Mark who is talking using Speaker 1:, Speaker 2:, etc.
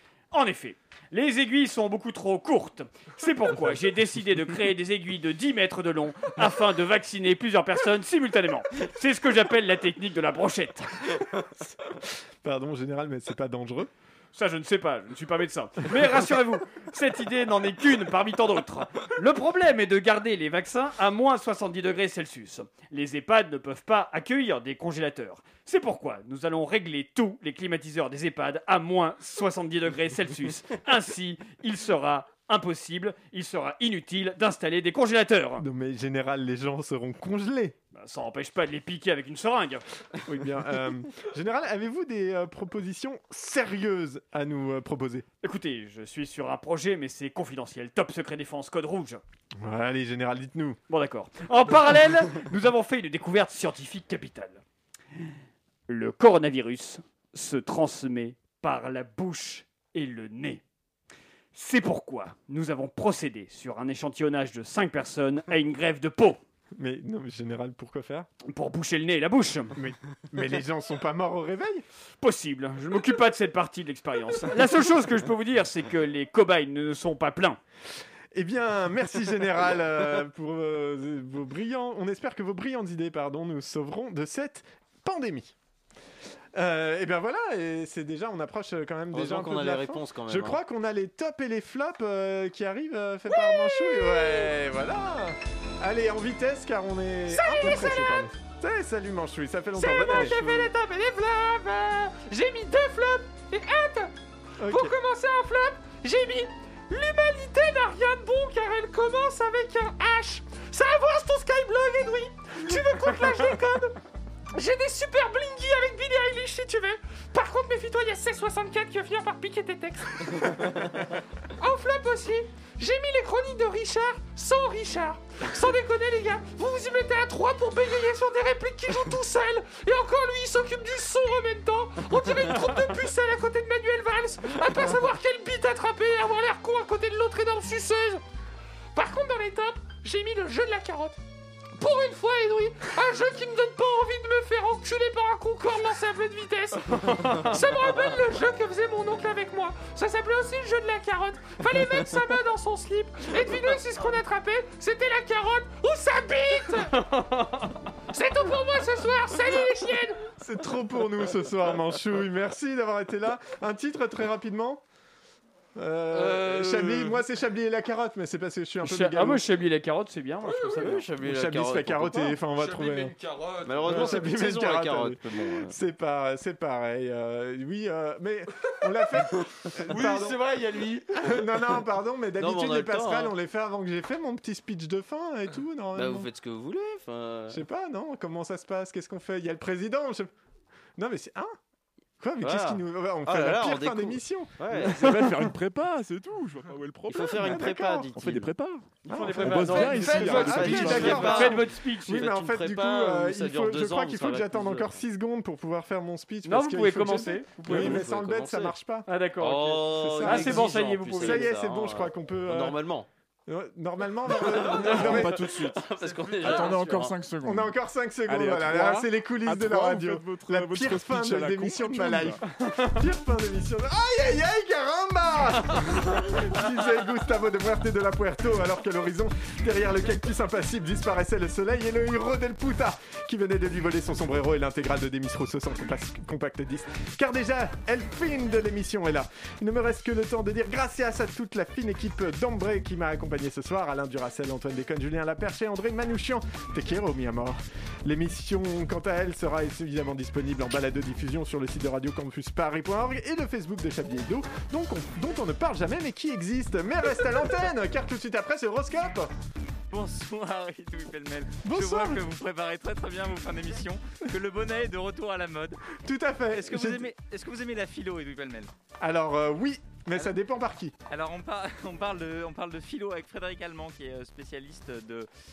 Speaker 1: En effet, les aiguilles sont beaucoup trop courtes. C'est pourquoi j'ai décidé de créer des aiguilles de 10 mètres de long afin de vacciner plusieurs personnes simultanément. C'est ce que j'appelle la technique de la brochette.
Speaker 2: Pardon général, mais c'est pas dangereux.
Speaker 1: Ça, je ne sais pas, je ne suis pas médecin. Mais rassurez-vous, cette idée n'en est qu'une parmi tant d'autres. Le problème est de garder les vaccins à moins 70 degrés Celsius. Les EHPAD ne peuvent pas accueillir des congélateurs. C'est pourquoi nous allons régler tous les climatiseurs des EHPAD à moins 70 degrés Celsius. Ainsi, il sera impossible, il sera inutile d'installer des congélateurs.
Speaker 2: Non mais général, les gens seront congelés.
Speaker 1: Bah, ça n'empêche pas de les piquer avec une seringue.
Speaker 2: Oui bien. euh, général, avez-vous des euh, propositions sérieuses à nous euh, proposer
Speaker 1: Écoutez, je suis sur un projet, mais c'est confidentiel. Top secret défense, code rouge.
Speaker 2: Ouais, Allez, général, dites-nous.
Speaker 1: Bon, d'accord. En parallèle, nous avons fait une découverte scientifique capitale. Le coronavirus se transmet par la bouche et le nez. C'est pourquoi nous avons procédé sur un échantillonnage de 5 personnes à une grève de peau.
Speaker 2: Mais non, mais général, pourquoi faire
Speaker 1: Pour boucher le nez et la bouche.
Speaker 2: Mais, mais les gens sont pas morts au réveil
Speaker 1: Possible. Je ne m'occupe pas de cette partie de l'expérience. La seule chose que je peux vous dire, c'est que les cobayes ne sont pas pleins.
Speaker 2: Eh bien, merci général euh, pour euh, vos brillants. On espère que vos brillantes idées, pardon, nous sauveront de cette pandémie. Euh, et bien voilà, et c'est déjà, on approche euh, quand même déjà
Speaker 3: Heureusement
Speaker 2: un peu
Speaker 3: qu'on a
Speaker 2: de la
Speaker 3: les
Speaker 2: fin.
Speaker 3: réponses quand même,
Speaker 2: Je
Speaker 3: hein.
Speaker 2: crois qu'on a les tops et les flops euh, qui arrivent euh, faits par Manchou. Ouais, voilà. Allez, en vitesse car on est
Speaker 4: Salut
Speaker 2: un peu
Speaker 4: les
Speaker 2: pressé
Speaker 4: salopes
Speaker 2: quand même. Eh, Salut Manchou, ça fait longtemps.
Speaker 4: C'est
Speaker 2: Bonne
Speaker 4: moi
Speaker 2: année.
Speaker 4: qui ai fait les tops et les flops euh, J'ai mis deux flops et un top Pour commencer un flop, j'ai mis L'humanité n'a rien de bon car elle commence avec un H Ça avance ton Skyblog, Edoui Tu veux qu'on te lâche des codes J'ai des super blingy avec Billy Eilish si tu veux Par contre, méfie-toi, il y a C64 qui va finir par piquer tes textes En flop aussi, j'ai mis les chroniques de Richard sans Richard. Sans déconner les gars, vous vous y mettez à trois pour bégayer sur des répliques qui jouent tout seul. Et encore lui, il s'occupe du son en même temps. On dirait une troupe de pucelles à côté de Manuel Valls, à pas savoir quelle bite attraper et avoir l'air con à côté de l'autre énorme suceuse. Par contre, dans les tops, j'ai mis le jeu de la carotte. Pour une fois, Edoui, un jeu qui me donne pas envie de me faire enculer par un concorde lancé à pleine vitesse. Ça me rappelle le jeu que faisait mon oncle avec moi. Ça s'appelait aussi le jeu de la carotte. Fallait mettre sa main dans son slip. Et devinez si ce qu'on attrapait, c'était la carotte ou sa bite C'est tout pour moi ce soir. Salut les chiennes
Speaker 2: C'est trop pour nous ce soir, Manchouille. Merci d'avoir été là. Un titre très rapidement. Euh,
Speaker 1: Euh,
Speaker 2: Chablis, moi c'est Chablis et la carotte, mais c'est parce que je suis un peu
Speaker 1: Cha-
Speaker 2: mégalo.
Speaker 1: ah, moi, Chablis et la carotte, c'est bien. moi, je trouve ça bien.
Speaker 2: Chablis, la carotte, et enfin on va trouver.
Speaker 5: met une carotte.
Speaker 2: Ouais, Chablis met une carotte, oui.
Speaker 3: bon, euh, ouais.
Speaker 2: euh, C'est pas, c'est pareil. euh, oui, euh, mais on l'a fait.
Speaker 5: Oui, c'est vrai, il y a lui.
Speaker 2: non, non, pardon, mais
Speaker 3: Non, mais
Speaker 2: d'habitude
Speaker 3: on a
Speaker 2: les
Speaker 3: le temps,
Speaker 2: passerelles,
Speaker 3: hein.
Speaker 2: on les fait avant que j'ai fait mon petit speech de fin et tout.
Speaker 3: Bah,
Speaker 2: Normalement.
Speaker 3: vous faites ce que vous voulez. enfin.
Speaker 2: Je sais pas, non Comment ça se passe Qu'est-ce qu'on fait Il y a le président. je- Non, mais c'est. Hein Quoi Mais qu'est-ce
Speaker 3: Voilà.
Speaker 2: qui nous. Ouais, On
Speaker 3: Ah
Speaker 2: fait
Speaker 3: là
Speaker 2: la
Speaker 3: là, on
Speaker 2: pire fin
Speaker 3: découvre.
Speaker 2: d'émission.
Speaker 3: Ouais.
Speaker 6: Ça va faire une prépa, c'est tout. Je vois pas où est le
Speaker 3: Il
Speaker 6: problème.
Speaker 3: faut faire une
Speaker 2: Ah,
Speaker 3: prépa,
Speaker 2: d'accord.
Speaker 3: dit-il.
Speaker 6: On fait des prépas.
Speaker 2: Ah,
Speaker 6: On
Speaker 2: on fait-
Speaker 6: bosse
Speaker 2: non,
Speaker 6: bien
Speaker 2: faites
Speaker 6: ici. hein,
Speaker 2: votre
Speaker 6: alors,
Speaker 2: speech,
Speaker 6: c'est-
Speaker 2: faites votre-
Speaker 1: Faites votre speech.
Speaker 2: Oui, mais en fait, du coup, euh, il faut- je crois qu'il faut que j'attende
Speaker 3: euh.
Speaker 2: encore 6 secondes pour pouvoir faire mon speech.
Speaker 1: Non,
Speaker 2: parce
Speaker 1: vous
Speaker 2: que
Speaker 1: pouvez
Speaker 2: il faut que
Speaker 1: commencer.
Speaker 2: j'essaie.
Speaker 1: Vous pouvez-
Speaker 2: oui,
Speaker 1: vous
Speaker 2: mais
Speaker 1: pouvez
Speaker 2: sans le bête, ça
Speaker 3: commencer.
Speaker 2: marche pas.
Speaker 1: Ah, d'accord. ok.
Speaker 3: Oh,
Speaker 1: Ah, c'est bon, ça y est,
Speaker 3: exigeant,
Speaker 1: vous
Speaker 3: plus,
Speaker 1: pouvez.
Speaker 2: Ça y est,
Speaker 3: ça,
Speaker 2: c'est bon,
Speaker 3: hein.
Speaker 2: je crois qu'on peut. euh,
Speaker 3: Normalement.
Speaker 2: euh, Normalement, non, mais-
Speaker 6: Pas tout de suite.
Speaker 3: Parce qu'on est
Speaker 6: Attendez
Speaker 3: sûr,
Speaker 6: encore
Speaker 3: hein.
Speaker 6: 5 secondes.
Speaker 2: On a encore 5 secondes,
Speaker 6: Allez, à
Speaker 2: voilà,
Speaker 6: trois.
Speaker 2: là, c'est les coulisses
Speaker 6: À
Speaker 2: de la
Speaker 6: trois, vous
Speaker 2: radio.
Speaker 6: Oh, faites votre-
Speaker 2: la
Speaker 6: votre
Speaker 2: pire fin
Speaker 6: speech à
Speaker 2: de
Speaker 6: la
Speaker 2: d'émission
Speaker 6: con,
Speaker 2: de
Speaker 6: et
Speaker 2: ma
Speaker 6: puis on y
Speaker 2: life. pire fin d'émission de... Aïe aïe aïe, caramba Disait Gustavo de Muerte de la Puerto, alors qu'à l'horizon, derrière le cactus impassible, disparaissait le soleil et le héros del puta, qui venait de lui voler son sombrero et l'intégrale de Demis Rousseau sans compa- compact 10. Car déjà, elle fine de l'émission est là. Il ne me reste que le temps de dire gracias à toute la fine équipe d'Ambré qui m'a accompagné ce soir. Alain Duracel, Antoine Déconne, Julien Laperche et André Manouchian. Tequero, mis à mort. L'émission, quant à elle, sera évidemment disponible en balade de diffusion sur le site de Radio Campus Paris.org et le Facebook de Chablis Hebdo, donc on- dont on ne parle jamais mais qui existe. Mais reste à l'antenne, car tout de suite après, c'est horoscope.
Speaker 7: Bonsoir Edoui Pellemel.
Speaker 2: Bonsoir.
Speaker 7: Je vois que vous préparez très très bien vos fins d'émission, que le bonnet est de retour à la mode.
Speaker 2: Tout à fait.
Speaker 7: Est-ce que,
Speaker 2: J'ai-
Speaker 7: vous aimez, est-ce que vous aimez la philo Edoui Pellemel
Speaker 2: Alors, euh, oui, mais ça dépend par qui.
Speaker 7: Alors on, par- on, parle de, on parle de philo avec Frédéric Allemand qui est euh, spécialiste de,